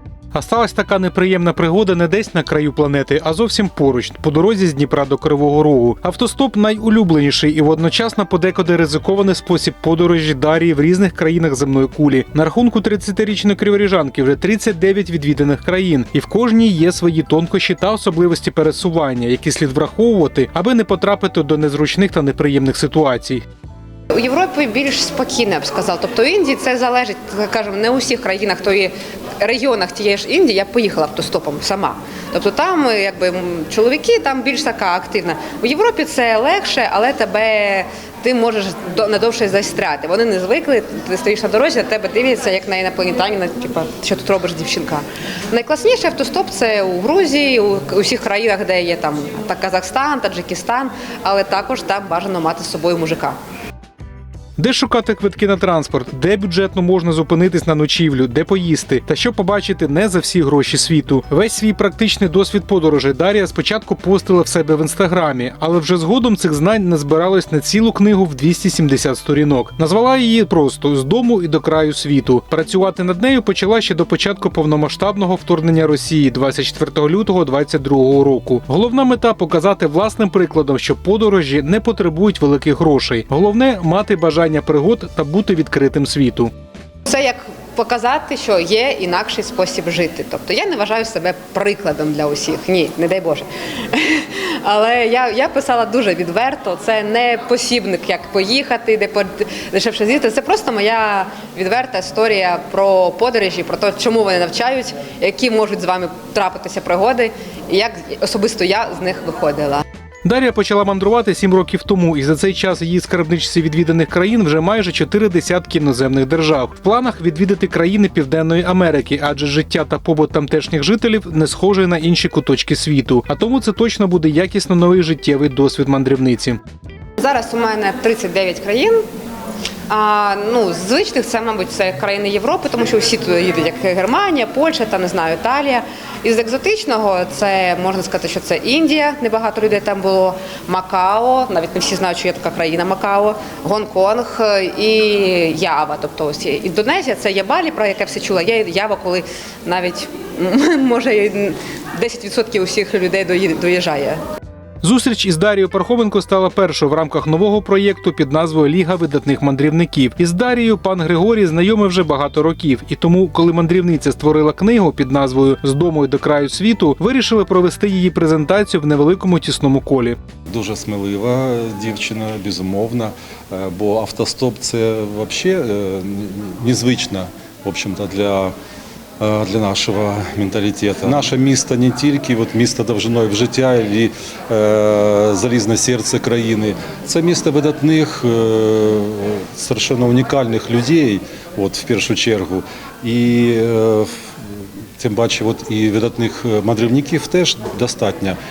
А сталася така неприємна пригода не десь на краю планети, а зовсім поруч, по дорозі з Дніпра до Кривого Рогу. Автостоп найулюбленіший і водночасно подекуди ризикований спосіб подорожі Дарії в різних країнах земної кулі. На рахунку 30-річної криворіжанки вже 39 відвіданих країн, і в кожній є свої тонкощі та особливості пересування, які слід враховувати, аби не потрапити до незручних та неприємних ситуацій. У Європі більш спокійно, я б сказала. Тобто в Індії це залежить, скажімо, не у всіх країнах, то є регіонах тієї ж Індії, я поїхала автостопом сама. Тобто там якби чоловіки там більш така активна. У Європі це легше, але тебе ти можеш до- надовше застряти. Вони не звикли, ти стоїш на дорозі, на тебе дивляться, як на інопланетянина, типу, що тут робиш, дівчинка. Найкласніший автостоп це у Грузії, у у всіх країнах, де є там та Казахстан, Таджикистан, але також там бажано мати з собою мужика. Де шукати квитки на транспорт, де бюджетно можна зупинитись на ночівлю, де поїсти, та що побачити не за всі гроші світу. Весь свій практичний досвід подорожей Дар'я спочатку постила в себе в інстаграмі, але вже згодом цих знань назбиралось на цілу книгу в 270 сторінок. Назвала її просто з дому і до краю світу. Працювати над нею почала ще до початку повномасштабного вторгнення Росії 24 лютого 2022 року. Головна мета показати власним прикладом, що подорожі не потребують великих грошей. Головне мати бажання пригод та бути відкритим світу. Це як показати, що є інакший спосіб жити. Тобто я не вважаю себе прикладом для усіх. Ні, не дай Боже. Але я, я писала дуже відверто. Це не посібник, як поїхати, де дешевше з'їсти. Це просто моя відверта історія про подорожі, про те, чому вони навчають, які можуть з вами трапитися пригоди, і як особисто я з них виходила. Дар'я почала мандрувати сім років тому, і за цей час її скарбничці відвіданих країн вже майже чотири десятки іноземних держав. В планах відвідати країни Південної Америки, адже життя та побут тамтешніх жителів не схожий на інші куточки світу. А тому це точно буде якісно новий життєвий досвід мандрівниці. Зараз у мене 39 країн. А, ну, з звичних це, мабуть, це країни Європи, тому що всі туди їдуть, як Германія, Польща, та не знаю, Італія. Із екзотичного це можна сказати, що це Індія, небагато людей там було, Макао, навіть не всі знають, що є така країна Макао, Гонконг і Ява. Тобто ось Індонезія, це є Балі, про яке всі чула. Є Ява, коли навіть може і 10% усіх людей доїжджає. Зустріч із Дарією Пархоменко стала першою в рамках нового проєкту під назвою Ліга видатних мандрівників. Із Дарією пан Григорій знайомий вже багато років. І тому, коли мандрівниця створила книгу під назвою З дому і до краю світу, вирішили провести її презентацію в невеликому тісному колі. Дуже смелива дівчина, безумовно. Е, Бо автостоп це взагалі незвично в общем-то, для, е, для нашого менталітету. Наше місто не тільки от місто довжиною в життя і е, залізне серце країни. Це місто видатних, е, совершенно унікальних людей, от, в першу чергу. І е, тим паче, от, і видатних мандрівників теж достатньо.